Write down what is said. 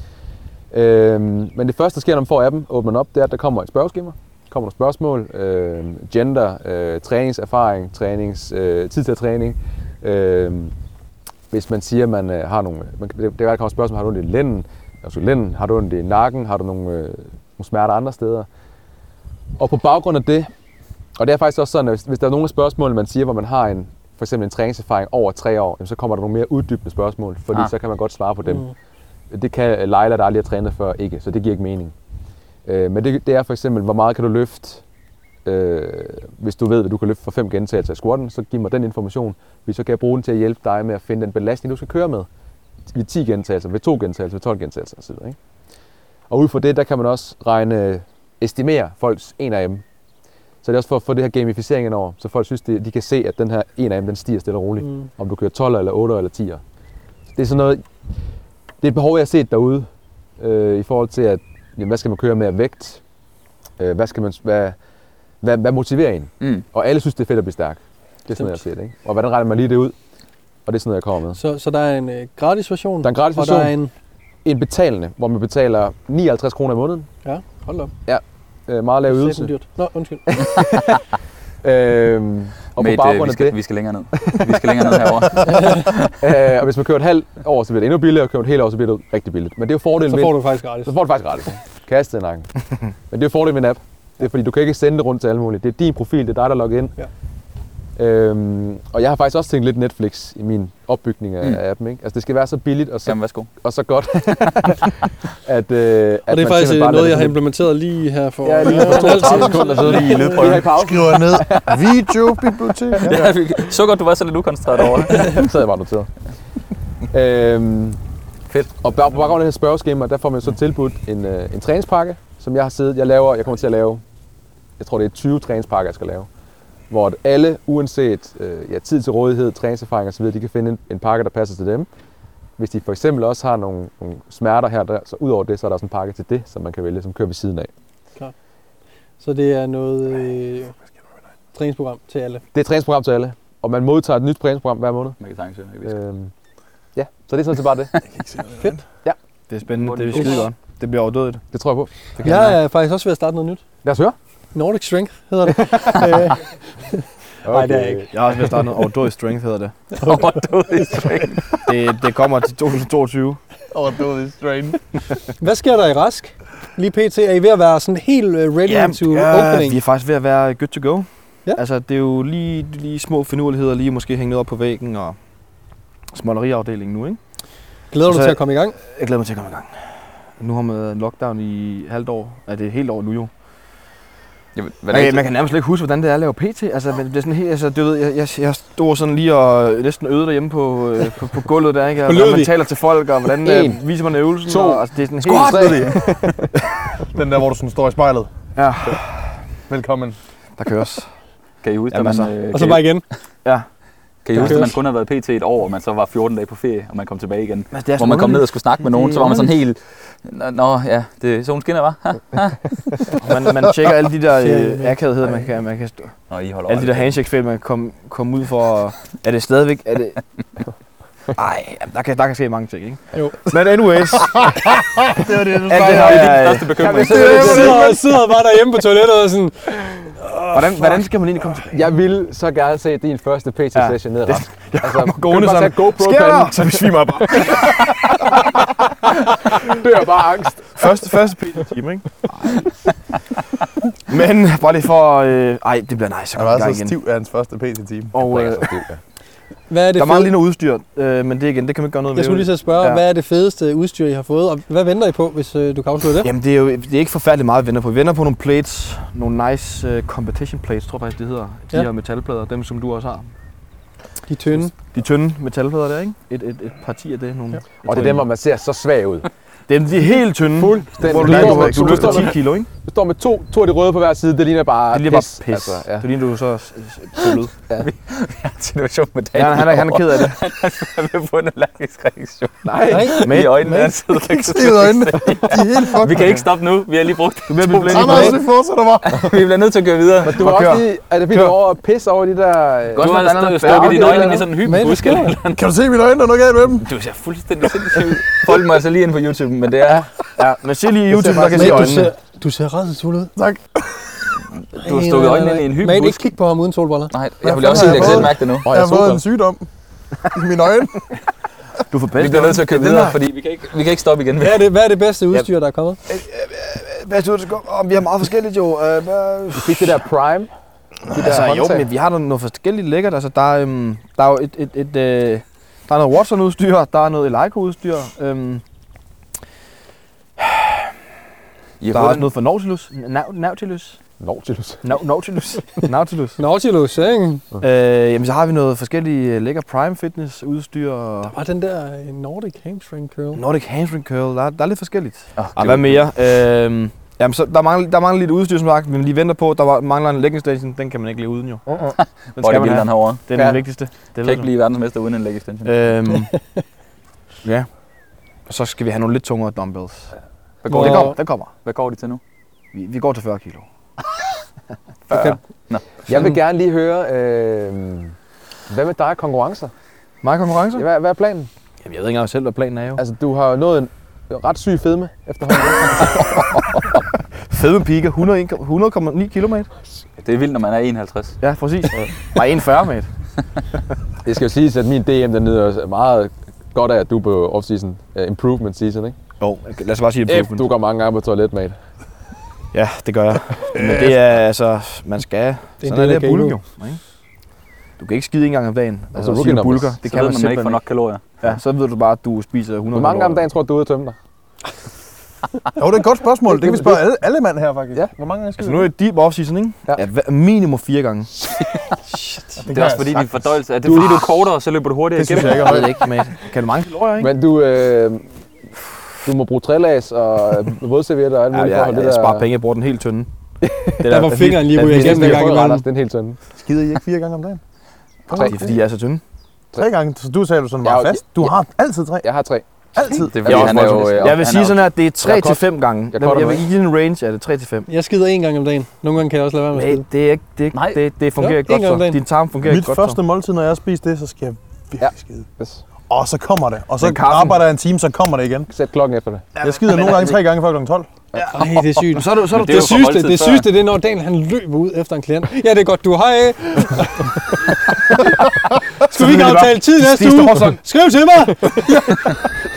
Øhm, men det første, der sker, når man får appen, åbner den op, det er, at der kommer et spørgeskema. kommer nogle spørgsmål. Øh, gender, øh, træningserfaring, trænings, øh, tid til at træning. Øh, hvis man siger, at man øh, har nogle... Man, kan- det, det kan være, der kommer et spørgsmål, har du ondt i lænden? Altså lænden, har du ondt i nakken? Har du nogle, øh, nogle smerter andre steder? Og på baggrund af det, og det er faktisk også sådan, at hvis, hvis der er nogle af spørgsmålene, man siger, hvor man har en, for eksempel en træningserfaring over tre år, jamen, så kommer der nogle mere uddybende spørgsmål, fordi Ah. ah. så kan man godt svare på dem. Mm. Det kan øh, Leila, der aldrig har trænet før, ikke, så det giver ikke mening. Øh, men det, det er for eksempel, hvor meget kan du løfte? Øh, hvis du ved, at du kan løfte for fem gentagelser i squatten, så giv mig den information, fordi så kan jeg bruge den til at hjælpe dig med at finde den belastning, du skal køre med. Ved 10 gentagelser, ved 2 gentagelser, ved 12 gentagelser osv. Ikke? Og ud fra det, der kan man også regne, estimere folks 1 af dem. Så det er også for at få det her gamificering ind over, så folk synes, de, de kan se, at den her 1 af dem, den stiger stille og roligt. Mm. Mm. Om du kører 12 eller 8 eller 10. Det er sådan noget, det er et behov, jeg har set derude, øh, i forhold til, at jamen, hvad skal man køre med af vægt? Øh, hvad, skal man, hvad, hvad, hvad motiverer en? Mm. Og alle synes, det er fedt at blive stærk. Det er sådan noget, jeg ser det. Ikke? Og hvordan regner man lige det ud? Og det er sådan noget, jeg kommer med. Så, så der er en øh, gratis version, Der er en gratis og der version, er en... en betalende, hvor man betaler 59 kroner i måneden. Ja, hold op. Øh, meget lav Det er ydelse. satme dyrt. Nå, undskyld. Øh, og på med et, øh, baggrund vi, af skal, det, vi skal længere ned. Vi skal længere ned herovre. Øh, og hvis man kører et halvt år, så bliver det endnu billigere, og kører et helt år, så bliver det rigtig billigt. Men det er jo fordelen Så ved... får du faktisk gratis. så får du faktisk gratis. Kaste den nakken. Men det er jo fordelen ved en app. Det er fordi, du kan ikke sende det rundt til alle mulige. Det er din profil, det er dig, der logger ind. Ja. Øhm, og jeg har faktisk også tænkt lidt Netflix i min opbygning af Mm. mm. appen. Ikke? Altså, det skal være så billigt og så, Jamen, værsgo. og så godt, at, øh, at Og det er man faktisk simpelthen øh, bare noget, lader jeg har det implementeret lige her for... Ja, lige for for en halv 32 time sekunder siden. siden. Lige i ligge. Det er i lydprøven. pausen. Skriver ned. Videobibliotek. Ja. Så godt, du var så lidt ukoncentreret over det. Så havde jeg bare noteret. øhm, Fedt. Og på på baggrund af det her spørgeskema, der får man så tilbudt en, øh, en træningspakke, som jeg har siddet, jeg laver, jeg kommer til at lave, jeg tror det er 20 træningspakker, jeg skal lave. Hvor at alle, uanset øh, ja, tid til rådighed, træningserfaring osv., de kan finde en, en pakke, der passer til dem. Hvis de for eksempel også har nogle, nogle smerter her, og der, så ud over det, så er der også en pakke til det, som man kan vælge, som kører ved siden af. Så det er noget øh, træningsprogram til alle. Det er et træningsprogram til alle, og man modtager et nyt træningsprogram hver måned. Man kan sagtens høre, ikke? Øhm, ja, så det er sådan set bare det. Det er spændende. Hvor er Det er det skide godt. Det bliver overdødigt. Det tror jeg på. Det kan jeg Jeg er faktisk også ved at starte noget nyt. Lad os høre. Nordic Strength hedder det. Øh, Nej, det er jeg ikke. Jeg har også ved at starte noget overdådig strength, hedder det. Overdådig strength. det. Det kommer til 2022. Overdådig strain. Hvad sker der i Rask? Lige pt. Er I ved at være sådan helt øh, ready to opening? vi er faktisk ved at være good to go. Ja. Altså, det er jo lige, lige små finurligheder, lige måske hænge noget op på væggen og småleriafdelingen nu, ikke? Glæder du Så- dig til at komme i gang? Jeg glæder mig til at komme i gang. Nu har man været lockdown i halvt år. Er det et helt år nu jo? Jamen, hvad Man, er kan- man det? kan nærmest slet ikke huske, hvordan det er at lave PT. Altså, men det er sådan helt, altså, du ved, jeg, jeg, jeg stod sådan lige og næsten øvede derhjemme på, øh, på, på gulvet der, ikke? Og På hvordan man Ludvig. taler til folk, og hvordan En, øh, viser man øvelsen. to, og, altså, det er sådan helt Squat! Den der, hvor du sådan står i spejlet. Ja, Velkommen. der køres. Kan I huske, at Jamen man, altså. øh, Og så kan I- bare igen. Ja. kan I huske, at man Køres. kun har været pt. et år, og man så var 14 dage på ferie, og man kom tilbage igen? Altså, det er Hvor sådan man kom ned underligt. og skulle snakke med nogen, så var man sådan helt... Nå, Nå, ja, det, solen skinner, var. Man, man tjekker alle de der øh, Ferie. akavigheder, man kan, man kan stå. Nå, I holder Alle de der handshake man kan komme, komme ud for. og- Er det stadigvæk... Er det... Ej, jamen, der kan, der kan ske mange ting, ikke? Jo. Men anyways, Det var det, du alt det her... er- Første bekymring. Jamen, Så jeg sidder, sidder bare derhjemme på toilettet og sådan... Hvordan, hvordan skal man egentlig komme til? Jeg ville så gerne se din første PT-session ned i Rask. Altså, jeg gående bare tage sådan, GoPro "Sker der?" Så besvimer jeg bare. dør bare af angst. Første, første PT-time, ikke? Men bare lige for... Øh, ej, det bliver nice at Han var komme i gang så igen. stiv af hans første PT-time. Og, altså øh, Hvad er det der mangler lige fede? noget udstyr, øh, men det igen, det kan man ikke gøre noget Jeg skulle lige så spørge, Ja. hvad er det fedeste udstyr, I har fået? Og hvad venter I på, hvis øh, du kan afsløre det? Jamen, det er jo det er ikke forfærdeligt meget, vi venter på. Vi venter på nogle plates, nogle nice øh, competition plates, tror jeg faktisk, det hedder. De Ja. her metalplader, dem som du også har. De er tynde. De tynde metalplader der, ikke? Et, et, et parti af det. Nogle, Ja. Og det Mm. er dem, hvor man ser så svag ud. dem, de er helt tynde. Fuldstændig. Hvor du, Du lige, står du, med- du, du løfter står med- 10 kilo, ikke? Du står med to, to af de røde på hver side. Det ligner bare Det er lige pis. bare pis. Altså, ja. Det ligner du er så s- s- pullet. situation med Dan. Han, han, er, han er ked af det. Han vil få en allergisk reaktion. Nej. Nej, Men i øjnene, han sidder og Stiv øjnene. De er helt fucking. Vi kan ikke stoppe nu. Vi har lige brugt Du bliver blive Nej, nej, blind. det fortsætter bare. Vi bliver nødt til at køre videre. Du var også lige, er det fint over at pisse over de der... øh, Du har sådan, der er stå- noget stukket bærge dine øjne eller ind i sådan en hyppig Men busk. det sker. eller et eller andet. Kan du se mine øjne? Der er noget galt med dem. Du ser fuldstændig sindssyg. ud. Folk må altså lige ind på YouTube, men det er... Ja, men se lige i YouTube, der kan Mate, se du øjnene. ser, du ser rædselsfuld ud. Tak. Du har stukket øjnene ind i en hyppig Mate, busk. ikke kig på ham uden solbriller. Nej, jeg Hvad vil også fanden sige, at jeg har kan jeg selv mærke det nu. Jeg, har fået en sygdom. I mine øjne. Du får Vi bedst. bliver nødt til at køre videre, fordi vi kan ikke, vi kan ikke stoppe igen. Hvad er det, hvad er det bedste udstyr, der er kommet? Bedst ud, om vi har meget forskelligt jo. Øh, hvad- Du fik det der prime. De der altså, jo, håndtag. men vi har da noget forskelligt lækkert. Altså, der, er, øhm, der er jo et, et, et øh, der er noget Watson-udstyr, der er noget Eleiko-udstyr. Øhm, I der er også noget for Nautilus. Nau- Nautilus? Nautilus. Nau- Nautilus? Nautilus. Nautilus, ikke? øh, jamen, så har vi noget forskellige øh, lækker Prime Fitness-udstyr. og Og den der øh, Nordic hamstring curl. Nordic Hamstring Curl. Der, er- der er lidt forskelligt. Oh, Ej, Ah, hvad mere? Øhm, jamen, så der, mangler, der mangler lidt udstyr, som sagt, men lige venter på. Der var, mangler en legging station. Den kan man ikke leve uden, jo. Den skal man have. Bodybuilderen herovre. Det er den Uh-uh. Ja. vigtigste. Det Kan ikke blive verdensmester uden en leg extension. Øhm, ja. Og så skal vi have nogle lidt tungere dumbbells. Hvad går går, det- det, Det kommer. Det kommer. hvad går det til nu? Vi, vi går til 40 kilo. Jeg vil gerne lige høre, øh, hvad med dig konkurrencer? Meget konkurrence? Ja, Hvad, hvad er planen? Jamen, jeg ved ikke engang selv, hvad planen er jo. Altså, du har jo nået en ret syg fedme efterhånden. Fedme piker 101 100,9 km. Det er vildt, når man er 51. Ja, præcis. Bare 1,40 meter. det skal jo siges, at min DM den nyder meget godt af, at du er på off-season. Uh, improvement season, ikke? Jo, lad os bare sige F, du går mange gange på toilet, mate. Ja, det gør jeg. Men det er altså, man skal... Det er en Sådan er del af det her bulk gamet. jo. ikke? Du kan ikke skide en gang om dagen. Altså, så altså rookie sige numbers. bulker, det Det så kan kan ved man, man, man ikke simpelthen får ikke. nok kalorier. Ja, så ved du bare, at du spiser 100 Hvor mange gange om kalorier. dagen tror du, du er ude at tømme dig? Jo, det er et godt spørgsmål. Det kan vi spørge alle, alle mand her, faktisk. Ja. Hvor mange gange skal Altså nu er det deep off-season, ikke? Ja. ja hva- minimum fire gange. Det er også fordi, din fordøjelse... Er det fordi, du er kortere, så løber du hurtigere Det synes igennem? jeg ikke er Jeg ved højt. det ikke, mate. Kan du mange kalorier, ikke? Men du, øh, du må bruge trælæs og øh, vådservietter og alt Ja, muligt. jeg, for at holde jeg, det jeg der- sparer penge, jeg bruger den helt tynde. Det Der var fingeren lige det- ryger det- igennem en gang Det er imellem. Anders, den helt tynde. Skider I ikke fire gange om dagen? Tre. Det er fordi, jeg er så tynd. Tre gange, så du sagde du sådan meget Ja, fast. Du har altid tre. Jeg har tre. Altid. Det er Jeg fordi, er han er også jo... voldsom. øh, Jeg vil han sige er sådan her, det er Jeg 3 er til 5 gange. Jeg er kort Jeg vil om give en range, er det 3 til 5. Jeg skider en gang om dagen. Nogle gange kan jeg også lade være med at skide. Det, det, er ikke, det, er ikke- Nej. det, det fungerer Jo, ikke godt en gang om så. dagen. Din tarm fungerer Mit ikke godt første måltid, når jeg spiser det, så skal jeg virkelig skide. Yes. og så kommer det. Og så Men kaffen- arbejder jeg en time, så kommer det igen. Sæt klokken efter det. Jeg skider nogle gange tre gange før kl. 12. Nej, det er sygt. Så er du, så er du Men det er Det jo fra sygeste, oldtid det før. sygeste, det er, når Daniel han løber ud efter en klient. Ja, det er godt, du har af. Skal vi ikke aftale tid næste uge? Skriv til mig!